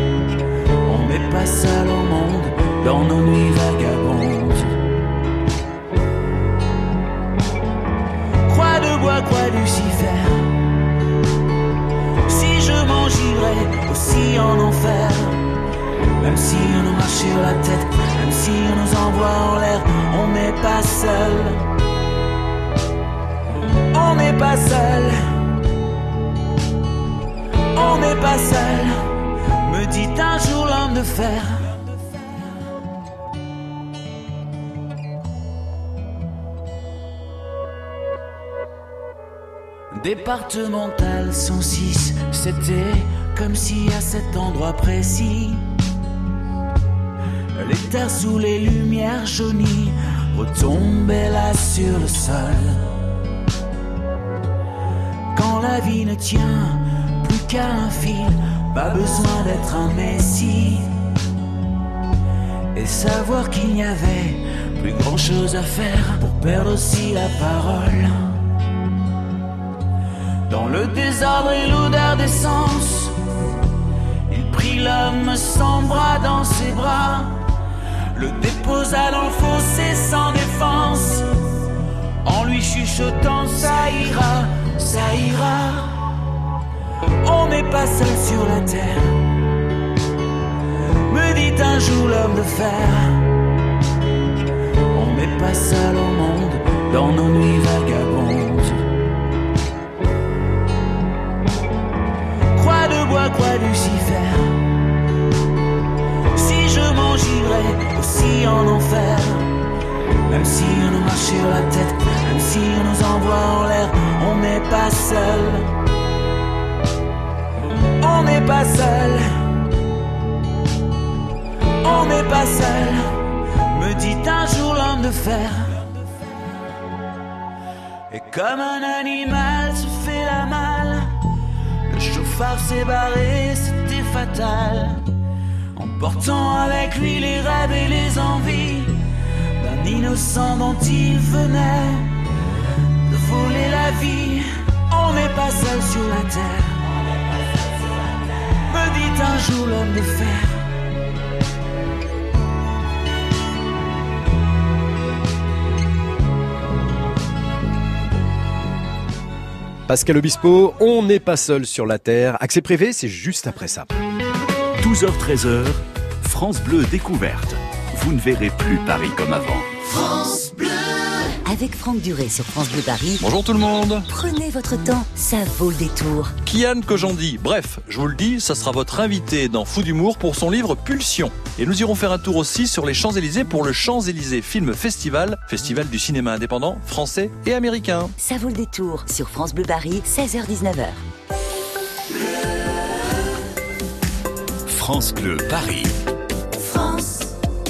On n'est pas seul au monde dans nos nuits vagabondes. Bois, croix Lucifer. Si je m'en aussi en enfer, même si on nous marche sur la tête, même si on nous envoie en l'air, on n'est pas seul. On n'est pas seul. On n'est pas seul, me dit un jour l'homme de fer. Départemental 106, c'était comme si à cet endroit précis, les terres sous les lumières jaunies retombaient là sur le sol. Quand la vie ne tient plus qu'à un fil, pas besoin d'être un messie. Et savoir qu'il n'y avait plus grand chose à faire pour perdre aussi la parole. Dans le désordre et l'odeur d'essence, il prit l'homme sans bras dans ses bras, le déposa dans le fossé sans défense, en lui chuchotant ça ira, ça ira. On n'est pas seul sur la terre, me dit un jour l'homme de fer. On n'est pas seul au monde dans nos nuits vagabondes. Bois, croix Lucifer. Si je m'en aussi en enfer. Même si on nous marche sur la tête, même si on nous envoie en l'air, on n'est pas seul. On n'est pas seul. On n'est pas seul, me dit un jour l'homme de fer. Et comme un animal chauffard s'est barré, c'était fatal. Emportant avec lui les rêves et les envies d'un innocent dont il venait de voler la vie. On n'est pas seul sur la terre, me dit un jour l'homme de fer. Pascal Obispo, on n'est pas seul sur la Terre. Accès privé, c'est juste après ça. 12h-13h, France Bleu découverte. Vous ne verrez plus Paris comme avant. France avec Franck Duré sur France Bleu Paris. Bonjour tout le monde. Prenez votre temps, ça vaut le détour. Kian Kojandi, bref, je vous le dis, ça sera votre invité dans Fou d'humour pour son livre Pulsion. Et nous irons faire un tour aussi sur les Champs-Élysées pour le Champs-Élysées Film Festival, festival du cinéma indépendant français et américain. Ça vaut le détour sur France Bleu Paris, 16h-19h. France Bleu Paris. France